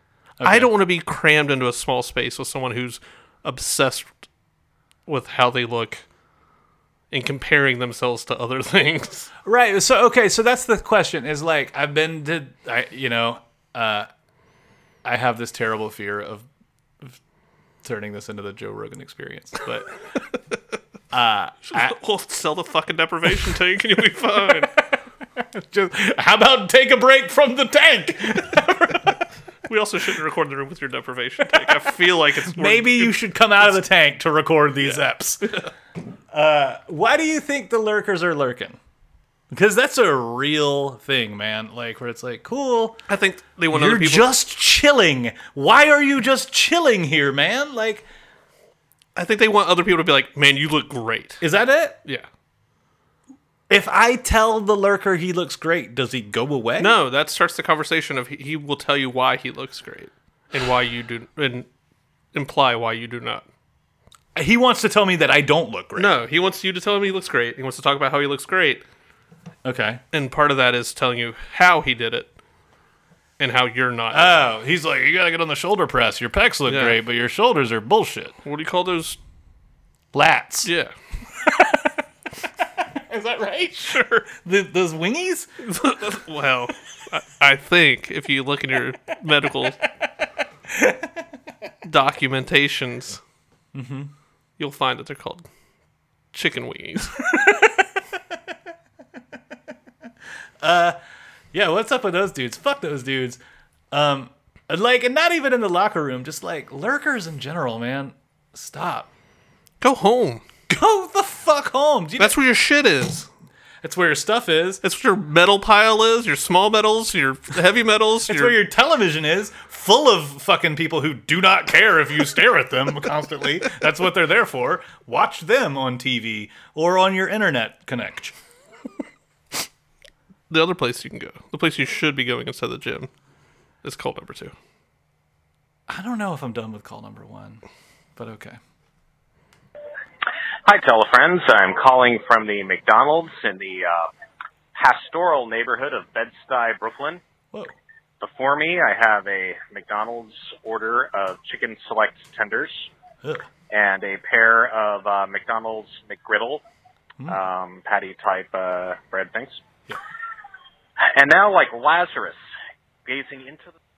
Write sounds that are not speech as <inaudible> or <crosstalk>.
I don't want to be crammed into a small space with someone who's obsessed with how they look and comparing themselves to other <laughs> things. Right. So okay. So that's the question. Is like I've been to I you know uh, I have this terrible fear of, of turning this into the Joe Rogan experience, but <laughs> we'll sell the fucking deprivation to you, and you'll <laughs> be fine. just how about take a break from the tank? We also shouldn't record the room with your deprivation tank. I feel like it's <laughs> Maybe you should come out of the tank to record these eps. <laughs> Uh, why do you think the lurkers are lurking? Because that's a real thing, man. Like where it's like, cool, I think they want you're other people. just chilling. Why are you just chilling here, man? Like, I think they want other people to be like, "Man, you look great." is that it? Yeah. If I tell the lurker he looks great, does he go away? No, that starts the conversation of he, he will tell you why he looks great and why you do and imply why you do not. He wants to tell me that I don't look great. No, he wants you to tell him he looks great. He wants to talk about how he looks great, Okay. and part of that is telling you how he did it and how you're not. Oh, he's like, you gotta get on the shoulder press. Your pecs look Yeah. great, but your shoulders are bullshit. what do you call those? Lats. Yeah. Is that right? <laughs> Sure. The, those <laughs> wingies? Well, I, I think if you look in your <laughs> medical documentations, Mm-hmm. you'll find that they're called chicken wingies. Yeah, what's up with those dudes? Fuck those dudes. Um, and like, and not even in the locker room, just like lurkers in general, man. Stop. Go home. Go the fuck home. Do you That's where your shit is. That's where your stuff is. That's what your metal pile is. Your small metals, your heavy metals. That's your, where your television is, full of fucking people who do not care if you stare at them constantly. That's what they're there for. Watch them on TV or on your internet connect. the other place you can go. The place you should be going instead of the gym is called number two. I don't know if I'm done with call number one, but okay. Hi, telefriends. I'm calling from the McDonald's in the uh, pastoral neighborhood of Bed-Stuy, Brooklyn. Whoa. Before me, I have a McDonald's order of chicken select tenders Ugh. and a pair of uh, McDonald's McGriddle um, patty type uh, bread things. Hmm. Yeah. And now, like Lazarus, gazing into